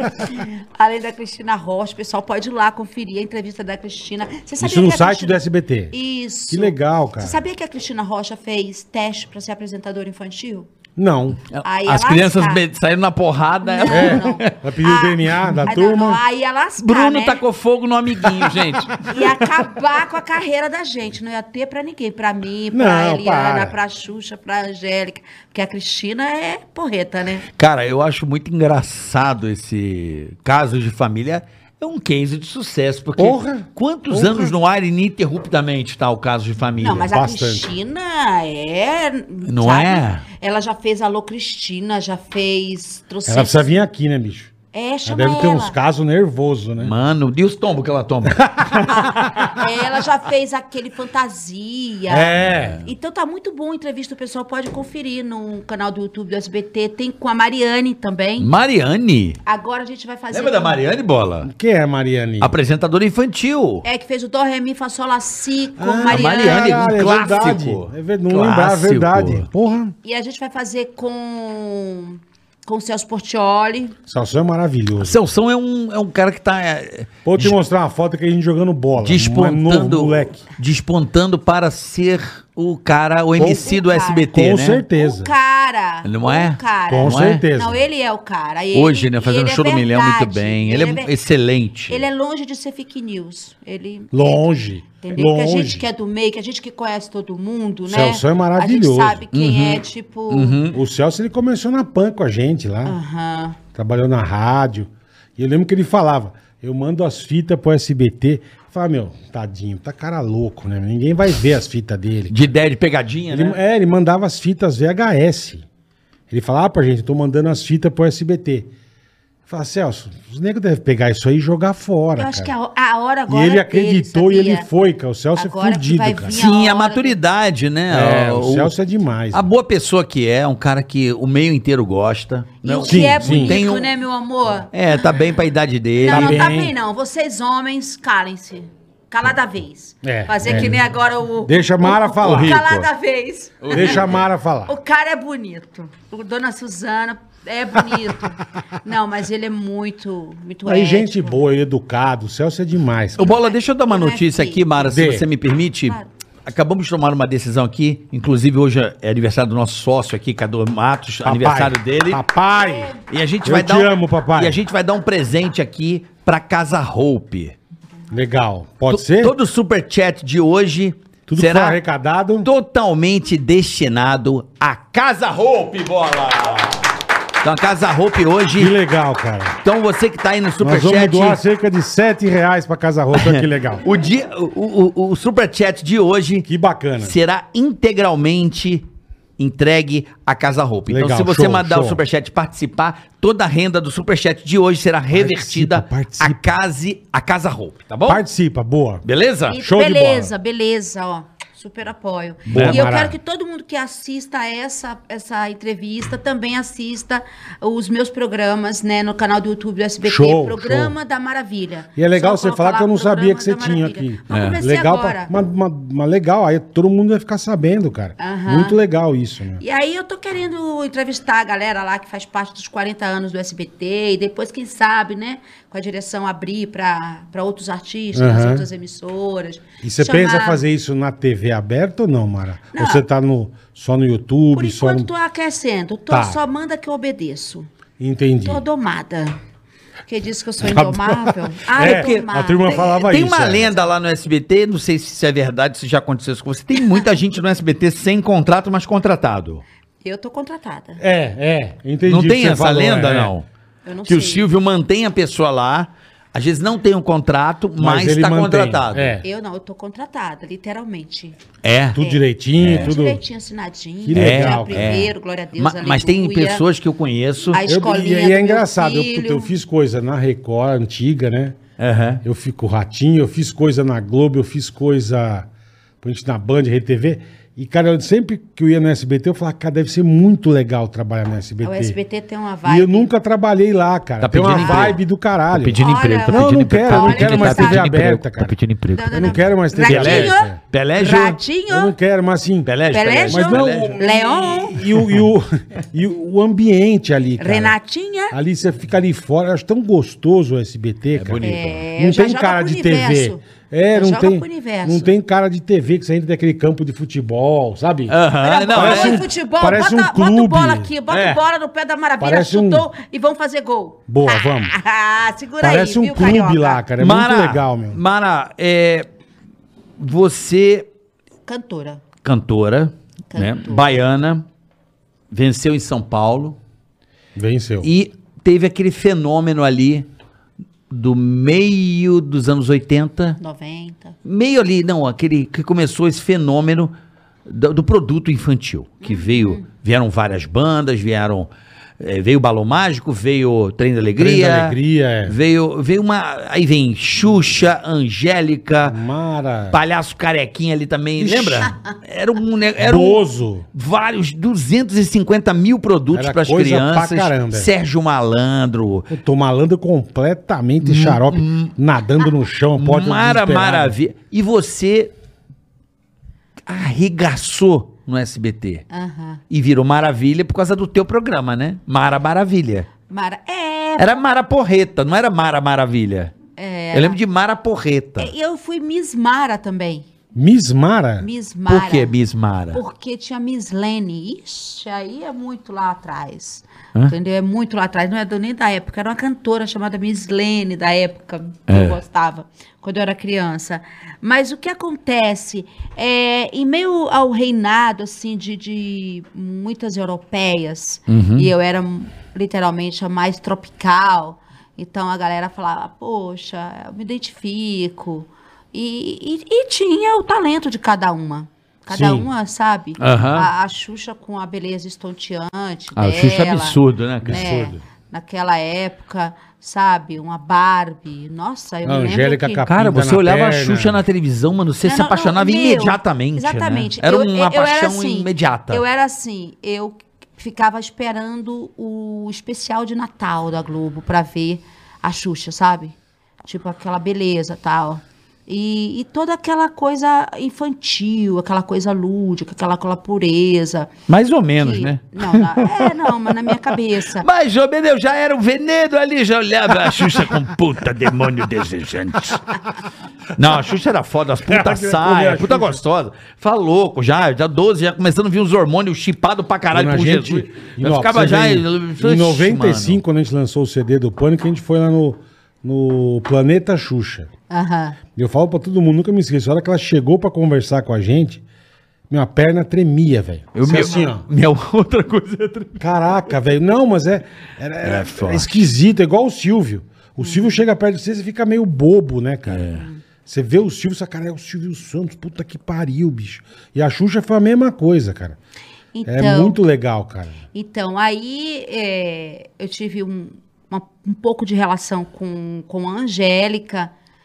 Além da Cristina Rocha, o pessoal pode ir lá conferir a entrevista da Cristina. Você sabia Isso no que a site Cristina- do SBT. Isso. Que legal, cara. Você sabia que a Cristina Rocha fez teste pra ser apresentadora infantil? Não. Aí É, As ela crianças tá. be- saíram na porrada. ela- É. Não. Ela pediu o DNA da Ah, não, turma. não, aí ia lascar, Bruno tá né? tacou fogo no amiguinho, gente. E acabar com a carreira da gente. Não ia ter pra ninguém. Pra mim, pra Não, para. Eliana, pra Xuxa, pra Angélica. Porque a Cristina é porreta, né? Cara, eu acho muito engraçado esse caso de família. É um case de sucesso, porque Porra! quantos Porra! anos no ar ininterruptamente tá o caso de família? Não, mas Bastante. a Cristina é. Não é? Ela já fez Alô Cristina, já fez. Trouxe. Ela precisa vir aqui, né, bicho? É, Ela chama deve ela. ter uns casos nervosos, né? Mano, e os tombos que ela toma? Ela já fez aquele fantasia. É. Então tá muito bom a entrevista, o pessoal pode conferir no canal do YouTube do SBT. Tem com a Mariane também. Mariane. Agora a gente vai fazer. Lembra da Mariane, Bola? Quem é a Mariane? Apresentadora infantil. É, que fez o Dó, Ré, Mi, Fá, Sol, Lá, Si com Ah, Mariane. Mariane. Caralho, um verdade. clássico. É verdade. Não lembrar, é Clássico. verdade. Porra. E a gente vai fazer com. Com o Celso Portioli. Salsão é maravilhoso. Celção é um, é um cara que tá é, Vou te mostrar uma foto que a gente jogando bola. Mas é novo, despontando, moleque. despontando para ser o cara, o MC do cara. SBT, Com né? certeza. O cara. Não o é? cara. Com Não é? certeza. Não, ele é o cara. E Hoje, ele- né? e Fazendo ele é show do milhão muito verdade. bem. Ele, é, ver- excelente. Ele é longe de ser fake news. Ele. Longe. Entendeu? Porque a Longe. gente que é do meio, que a gente que conhece todo mundo, né? Celso é maravilhoso. A gente sabe quem Uhum. é, tipo. O Celso, ele começou na PAN com a gente lá. Ah. Aham. Trabalhou na rádio. E eu lembro que ele falava, eu mando as fitas pro SBT. Eu Falava, meu, tadinho, tá cara louco, né? Ninguém vai ver as fitas dele. De ideia de pegadinha, Ele- É, né? é, ele mandava as fitas VHS. Ele fala, ah, pra gente, eu tô mandando as fitas pro SBT. Fala, Celso, os negros devem pegar isso aí e jogar fora. Eu acho que cara. a, a hora E agora. é ele dele, acreditou e sabia? ele foi, cara. O Celso é Agora que fudido, vai cara. vir Sim, a a hora né? maturidade, né? É, o O- Celso é demais. A boa pessoa que é, um cara que o meio inteiro gosta. E Não, o que é Sim, sim. bonito, Tem um- né, meu amor? É, tá bem pra idade dele. não, tá não tá bem. bem, não. Vocês, homens, calem-se. Calada vez. É, Fazer é. que nem agora o. Deixa a Mara falar. o calada vez. Deixa a Mara falar. O cara é bonito. O Dona Suzana é bonito. não, mas ele é muito, muito Aí, ético. gente boa, ele é educado. O Celso é demais. Ô, Bola, deixa eu dar uma Não é notícia feio. aqui, Mara, se Dê. você me permite. Claro. Acabamos de tomar uma decisão aqui. Inclusive, hoje é aniversário do nosso sócio aqui, Cadu Matos, Papai, aniversário dele. Papai! E a gente Eu vai te dar. um- amo, papai. E a gente vai dar um presente aqui pra Casa Hope. Legal. Pode To- ser? Todo super chat de hoje Tudo que for será arrecadado. totalmente destinado à Casa Hope, bola! Então, a Casa Hope hoje. Que legal, cara. Então, você que tá aí no Nós vamos superchat. doar cerca de 7 reais pra Casa Rosa. Olha que legal. O, dia, o, o, o superchat de hoje Que bacana. será integralmente entregue à Casa Roupa. Então, Legal, se você show, mandar show. o superchat participar, toda a renda do superchat de hoje será revertida participa. à casa, à casa Roupa, tá bom? Participa, boa. Beleza? E Show de beleza, beleza, ó. Super apoio. Boa, e eu Mara. quero que todo mundo que assista essa, essa entrevista também assista os meus programas, né, no canal do YouTube do SBT, Show, Programa da Maravilha. E é legal Só você falar que eu não colocar lá, sabia que você tinha Programa da aqui. É. Maravilha. Mas comecei Legal, agora. pra, mas, mas- mas legal, aí todo mundo vai ficar sabendo, cara. Aham. Muito legal isso, né? E aí eu tô querendo entrevistar a galera lá que faz parte dos 40 anos do SBT e depois, quem sabe, né, com a direção abrir pra pra outros artistas, Aham. outras emissoras. E você Chamar- pensa fazer isso na TV aberta ou não, Mara? Não. Ou você tá no, só no Por YouTube? Só enquanto, no... tô aquecendo. Tô, Tá. Só manda que eu obedeço. Entendi. Tô domada. Porque diz que eu sou Tá bom. indomável. Ah, É, domada. a turma falava tem isso. uma é. lenda lá no SBT, não sei se isso é verdade, se já aconteceu isso com você. Tem muita gente no SBT sem contrato, mas contratado. Eu tô contratada. É, é. Entendi. não o que tem você essa falou, lenda, é. não? Eu não que o sei. Silvio mantém a pessoa lá, às vezes não tem um contrato, mas ele está mantém, contratado. é. Eu não, eu tô contratada, literalmente. É. Tudo direitinho, tudo. Direitinho assinadinho. Que legal, dia primeiro, glória a Deus, Ma- mas tem aleluia. pessoas que eu conheço. Eu, A e escolinha aí do é meu engraçado, eu, filho. puta, eu fiz coisa na Record antiga, né? Aham. Eu fico ratinho, eu fiz coisa na Globo, eu fiz coisa pra gente na Band, RTV. E, cara, eu, sempre que eu ia no SBT, eu falava, cara, deve ser muito legal trabalhar no SBT. É O SBT tem uma E vibe. eu nunca trabalhei lá, cara. Tá tem uma pedindo emprego. vibe do caralho. Tá pedindo Olha, emprego, tá não, eu pedindo não emprego. quero, eu não pedindo quero emprego, mais tá TV pedindo aberta, emprego, cara. Tá pedindo emprego. Ah, Não, não, Eu não quero mais TV Ratinho? aberta. Pelejo. Eu não Ratinho, quero, mas assim... Pelejo. Pelejo? Mas não... Pelejo. Leon, E, o, e, o, e o ambiente ali, cara. Renatinha. Ali você fica ali fora, eu acho tão gostoso o SBT, cara. bonito. É, Não já tem joga cara pro de universo. TV. É, Já não joga tem, pro universo. não tem cara de TV que você entra daquele campo de futebol, sabe? Aham, Ah, não, Olha, parece põe um- futebol, parece bota, um bota clube. bola aqui, bota É. bola no pé da maravilha, Parece um- chutou e vão fazer gol. Ah, Boa, vamos. Segura Parece aí, um viu, clube Carioca? lá, cara. É muito legal, meu. Mara, é, você, Cantora. cantora, Cantora. Né, baiana, venceu em São Paulo Venceu. e teve aquele fenômeno ali do meio dos anos 80 90. meio ali, não, aquele que começou esse fenômeno do, do produto infantil, que veio, vieram várias bandas, vieram eh, veio Balão Mágico, veio Trem da Alegria, Trem da Alegria, é. veio, veio uma, aí vem Xuxa, Angélica, Mara. Palhaço Carequinha ali também, Ixi. lembra? Era um, ne- era um- Bozo. vários 250 mil produtos Era para as coisa pra crianças, caramba. Sérgio Malandro, Eu tô malando completamente xarope, nadando no chão, pode Uhum. Mara Maravilha. E você arregaçou no SBT. Aham. E virou maravilha por causa do teu programa, né? Mara Maravilha. Mara. É, Era Mara Porreta, não era Mara Maravilha. Eu lembro de Mara Porreta. eu fui Miss Mara também. Miss Mara? Miss Mara. Por que Miss Mara? Porque tinha Miss Lene. Ixi, aí é muito lá atrás. Entendeu? É muito lá atrás. Não é do- nem da época. Era uma cantora chamada Miss Lene da época que eu gostava, quando eu era criança. Mas o que acontece? É, em meio ao reinado, assim, de, de muitas europeias, e eu era literalmente a mais tropical, então a galera falava, poxa, eu me identifico. E, e- e tinha o talento de cada uma. Cada Sim. uma, sabe? Aham. a, a Xuxa com a beleza estonteante. Ah, o Xuxa é dela, absurdo, né, cara? né? Absurdo. Naquela época, sabe? Uma Barbie. Nossa, eu A me lembro Angélica que... Cap- Cara, pinta você na olhava perna. a Xuxa na televisão, mano, você Não, se não, apaixonava meu, imediatamente. né? Exatamente. Era Eu- uma eu- eu era paixão assim, imediata. Eu era assim, eu ficava esperando o especial de Natal da Globo pra ver a Xuxa, sabe? Tipo aquela beleza e tal. E, e toda aquela coisa infantil, aquela coisa lúdica, aquela, aquela pureza. Mais ou menos, que- né? Não, na- é, não, mas na minha cabeça. Mas, ô, Benê, eu já era um venedo ali, já olhava a Xuxa com puta demônio desejante. Não, a Xuxa era foda, as Ela putas queria comer saia, a puta Xuxa. gostosa. Fala louco, já, já 12, já começando a vir os hormônios chipados pra caralho Quando por a gente- Jesus. E, Eu ó, ficava pra você já... ver, Ixi, Em 95, mano. quando a gente lançou o CD do Pânico, a gente foi lá no, no Planeta Xuxa. Aham. E eu falo pra todo mundo, nunca me esqueço. A hora que ela chegou pra conversar com a gente, minha perna tremia, velho. Eu Assim, me... assim, ó. Minha outra coisa... é outra- Caraca, velho. Não, mas é, era, era- É era forte. esquisito, é igual o Silvio. O Silvio chega perto de você e fica meio bobo, né, cara? É. Você vê o Silvio, essa cara é o Silvio Santos, puta que pariu, bicho. E a Xuxa foi a mesma coisa, cara. Então, é muito legal, cara. Então, aí é, eu tive um, uma- um pouco de relação com, com a Angélica,